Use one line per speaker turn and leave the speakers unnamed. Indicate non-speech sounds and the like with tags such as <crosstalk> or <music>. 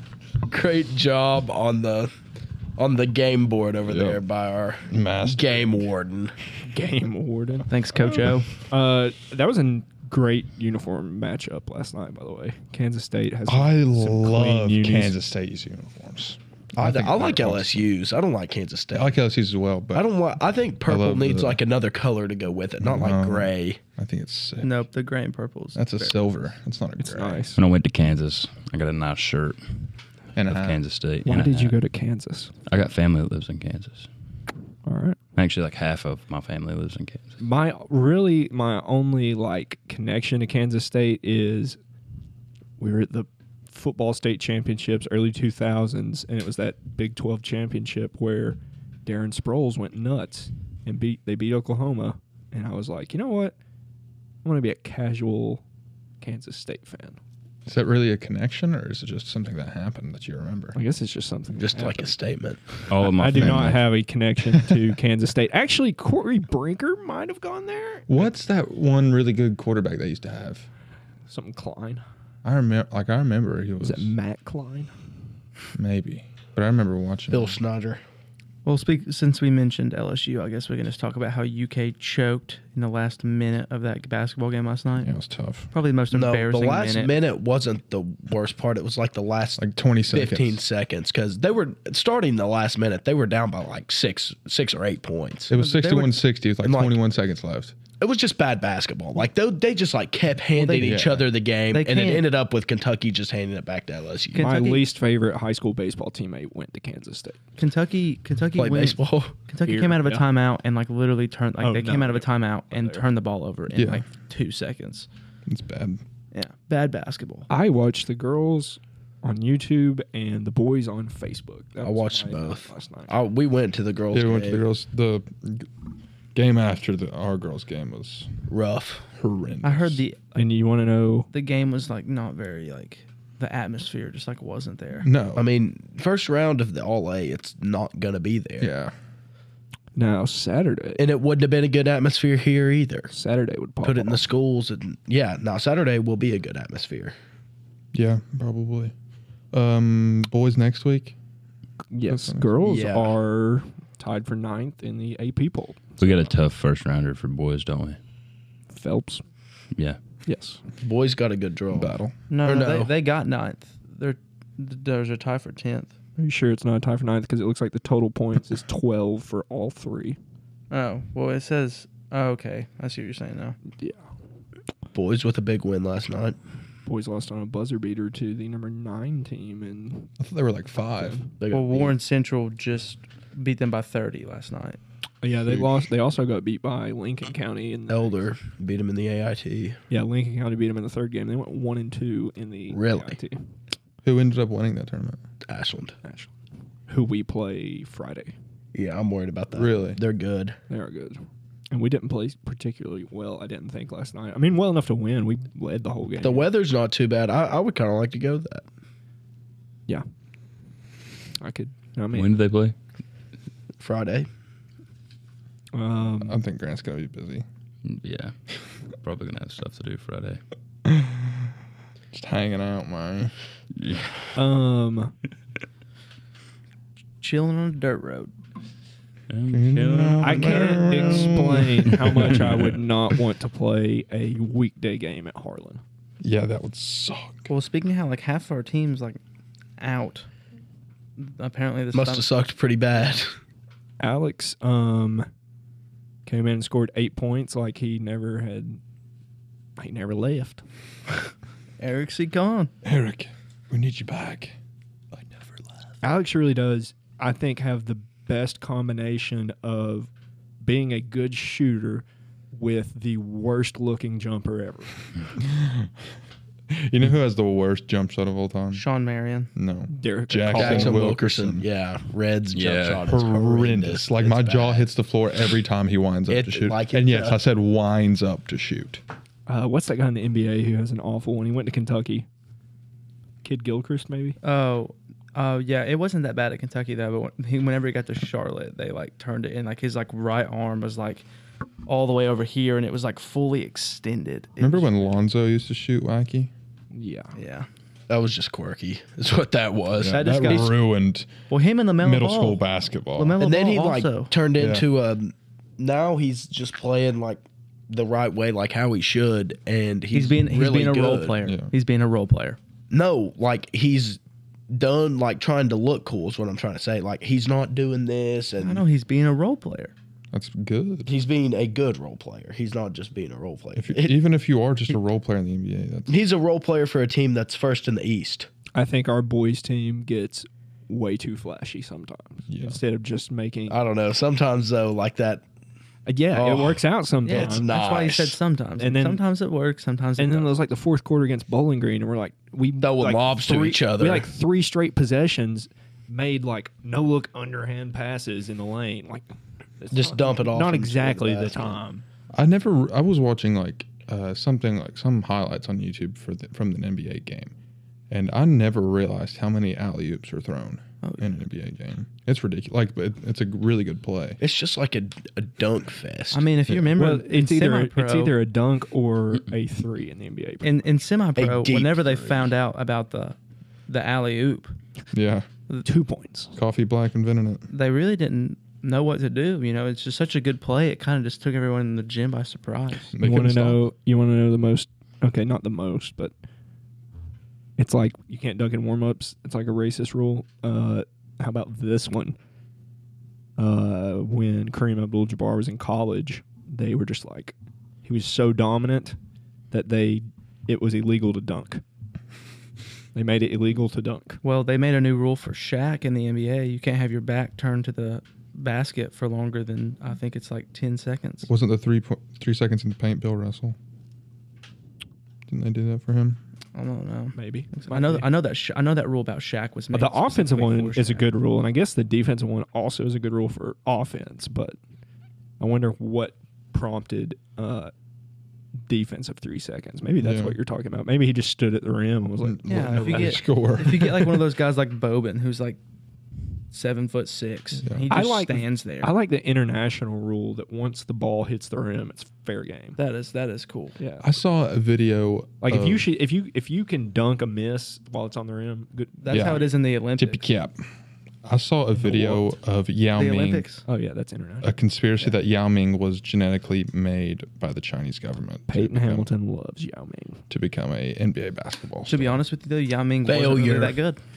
Great job on the on the game board over there by our
<laughs> Master.
game warden.
Game warden.
Thanks, Coach O.
Uh, that was a great uniform matchup last night. By the way, Kansas State has.
I
some clean
love
unis.
Kansas State's uniforms. I,
I like
they're
LSU's. I don't like Kansas State.
awesome. I like LSU's as well, but
I don't want. I think purple
love
needs
the-
like another color to go with it, not like
No.
gray.
I think it's sick.
Nope, the gray and purples.
That's a silver. That's not a
It's
gray.
nice.
When I went to Kansas, I got a nice shirt
And a
of
hat.
Kansas State.
Why
and a
did you
hat.
go to Kansas?
I got family that lives in Kansas.
All right.
Actually, like half of my family lives
<laughs>
in Kansas.
My really my only like connection to Kansas State is we were at the football state championships early 2000s and it was that Big 12 championship where Darren Sproles went nuts and beat they beat Oklahoma and I was like, "You know what? I'm going to be a casual Kansas State fan."
Is that really a connection, or is it just something that happened that you remember?
I guess it's just something that
Just like a
happened.
statement.
All of my
I do
family-
not have a connection
<laughs>
to Kansas State. Actually, Corey Brinker might have gone there.
What's that one really good quarterback they used to have?
Something Klein.
I remember, like I remember he was,
Was it Matt Klein?
maybe, but I remember watching.
Bill Snyder.
Well, speak since we mentioned LSU, I guess we can just talk about how UK choked in the last minute of that basketball game last night.
Yeah, it was tough.
Probably the most
No, the
embarrassing
last minute.
minute.
wasn't the worst part. It was like the last
Like twenty seconds.
fifteen seconds because they were starting the last minute. They were down by like six, six or eight points.
It was
They were-
61 60 with like
and, like-
21 seconds left.
It was just bad basketball. Like they, they just like kept handing each
yeah.
other the game,
They
and it
can't-
ended up with Kentucky just handing it back to LSU.
Can- Kentucky-
My least favorite high school baseball teammate went to Kansas State.
Kentucky, Kentucky,
Play
went-
baseball. <laughs>
Kentucky
Here,
came out of a
yeah.
timeout and like literally turned like
Oh,
they
no,
came out of a
yeah.
timeout and
there.
turned the ball over in
Yeah.
like two seconds.
It's bad.
Yeah, bad basketball.
I watched the girls on YouTube and the boys on Facebook. That
I
was
watched
my-
both.
last night.
Oh, we went to the girls.
Yeah, we went to the
game.
girls. The g- game after the our girls' game was
Rough.
horrendous.
I heard the
And you want to know?
the game was like not very like the atmosphere just like wasn't there.
no.
I mean, first round of the All A, it's not gonna be there.
yeah,
Now Saturday.
and it wouldn't have been a good atmosphere here either.
Saturday would pop
Put it in the
off.
schools, and yeah, now Saturday will be a good atmosphere.
yeah, probably. Um, boys next week.
Yes,
Okay.
girls
Yeah.
are tied for ninth in the AP poll.
We got a tough first rounder for boys, don't we?
Phelps.
Yeah.
Yes.
Boys got a good draw.
Battle.
No,
Or
no,
no.
They, they got ninth. They're there's a tie for tenth.
Are you sure it's not a tie for ninth? Because it looks like the total points is twelve for all three.
Oh well, it says. Oh, okay, I see what you're saying now.
Yeah.
Boys with a big win last night.
Boys lost on a buzzer beater to the number nine team and
I thought they were like five.
They got
Well, Warren Central just beat them by 30 last night.
yeah they lost. They also got beat by Lincoln County in the
Elder beat them in the AIT.
Yeah, Lincoln County beat them in the third game. They went one and two in the
Really?
AIT,
Who ended up winning that tournament?
Ashland.
actually, who we play Friday.
Yeah, I'm worried about that.
Really?
They're good.
They are good, and we didn't play particularly well. I didn't think last night. I mean, well enough to win. We led the whole game.
The weather's not too bad. I, I would kind of like to go that.
yeah, I could. I mean,
When did they play?
Friday.
um,
I think Grant's gonna be busy.
Yeah. <laughs> Probably gonna have stuff to do Friday.
Just hanging out, man.
um,
Chilling on a dirt road.
I can't explain how much I would not want to play a weekday game at Harlan.
Yeah, that would suck.
Well, speaking of how, like, half our team's, like, out. Apparently, this
Must have sucked pretty bad.
Alex um came in and scored eight points like he never had he never left.
Eric's gone.
Eric, we need you back.
Alex really does, I think, have the best combination of being a good shooter with the worst looking jumper ever.
You know who has the worst jump shot of all time?
Sean Marion.
No.
Derek
Jack-
<laughs>
Jackson.
Jackson
Wilkerson.
Wilkerson. Yeah. Reds jump
Yeah.
shot. is
Horrendous. Like
It's
my jaw
bad.
hits the floor every time he winds up
It-
to shoot.
like
and
it
yes,
does.
I said winds up to shoot.
Uh, what's that guy in the NBA who has an awful one? He went to Kentucky. Kid Gilchrist, maybe?
Oh, uh, yeah. It wasn't that bad at Kentucky, though. But when, he, whenever he got to Charlotte, they, like, turned it in. Like, his, like, right arm was, like, all the way over here, and it was, like, fully extended. It
Remember
was-
when Lonzo used to shoot wacky?
Yeah.
Yeah.
That was just quirky. Is what that was.
Yeah,
just
that
got-
ruined
Well, him and Lamelo
middle
Ball.
Oh.
school basketball.
LaMelo
and then
Ball
he
also.
like turned
Yeah.
into a. Now he's just playing like the right way, like how he should, and he's,
he's being he's
really
being a role
good.
player.
Yeah.
He's being a role player.
No, like he's done like trying to look cool is what I'm trying to say. Like he's not doing this,
I
and
know he's being a role player.
That's good.
he's being a good role player. He's not just being a role player.
If you,
It-
even if you are just a role player in the NBA, that's
he's a role player for a team that's first in the East.
I think our boys team gets way too flashy sometimes
Yeah.
instead of just making.
I don't know. Sometimes though, like that,
yeah,
Oh.
it works out
Yeah,
sometimes.
it's not-
that's why he said
nice.
sometimes.
And then-
sometimes it works. Sometimes it
And then it
doesn't.
was like the fourth quarter against Bowling Green, and we're like, we
Throwing
like
lobs to
three-
each other.
We like three straight possessions, made like no look underhand passes in the lane, like it's
Just
not-
dump it off
Not
and just go to
exactly the
basket.
time.
I never. I was watching like uh, something like some highlights on YouTube for the, from an NBA game, and I never realized how many alley oops are thrown
Oh,
in an NBA game. It's ridiculous. Like, but it- it's a really good play.
it's just like a, a dunk fest.
I mean, if you remember,
Well, it's
in
either
semi-pro,
it's either a dunk or a three in the NBA.
in, in semi-pro.
A deep
Whenever they found out about the the alley oop,
Yeah,
two points.
Coffee Black invented it.
they really didn't know what to do. You know, it's just such a good play. It kind of just took everyone in the gym by surprise.
They
You
couldn't
want to
stop it.
know? You want to know the most? Okay, not the most, but it's like you can't dunk in warm ups. It's like a racist rule. Uh, how about this one? Uh, when Kareem Abdul-Jabbar was in college, they were just like he was so dominant that they it was illegal to dunk. they made it illegal to dunk.
Well, they made a new rule for Shaq in the NBA. You can't have your back turned to the basket for longer than I think it's like ten seconds.
Wasn't the three po- three seconds in the paint Bill Russell? Didn't they do that for him?
I don't know.
Maybe
I know. I know that. Sha I know that rule about Shaq was made.
Oh, the offensive
specifically
one
for
is a
Shaq.
good rule, and I guess the defensive one also is a good rule for offense. But I wonder what prompted uh, defense of three seconds. Maybe that's
Yeah. Mm,
what you're talking about. Maybe he just stood at the rim and was like,
Yeah,
Yeah, if you
Nobody
get
<laughs> score.
<laughs> if you get like one of those guys like Bobin, who's like seven foot six,
Yeah.
he
I
just
like-
stands there.
"I like the international rule that once the ball hits the rim, it's fair game."
that is that is cool.
Yeah,
<laughs> I Oh. saw a video.
like if you
of
should, if you if you can dunk a miss while it's on the rim, good.
That's
Yeah.
how it is in the Olympics.
tippy cap, I saw a video of Yao
the
Ming.
Olympics.
Oh yeah, that's international.
A conspiracy that Yao Ming was genetically made by the Chinese government. to
Peyton
become-
Hamilton loves Yao Ming.
to become a NBA basketball.
To be
star.
honest with you, though, Yao Ming
Failure.
wasn't really that good.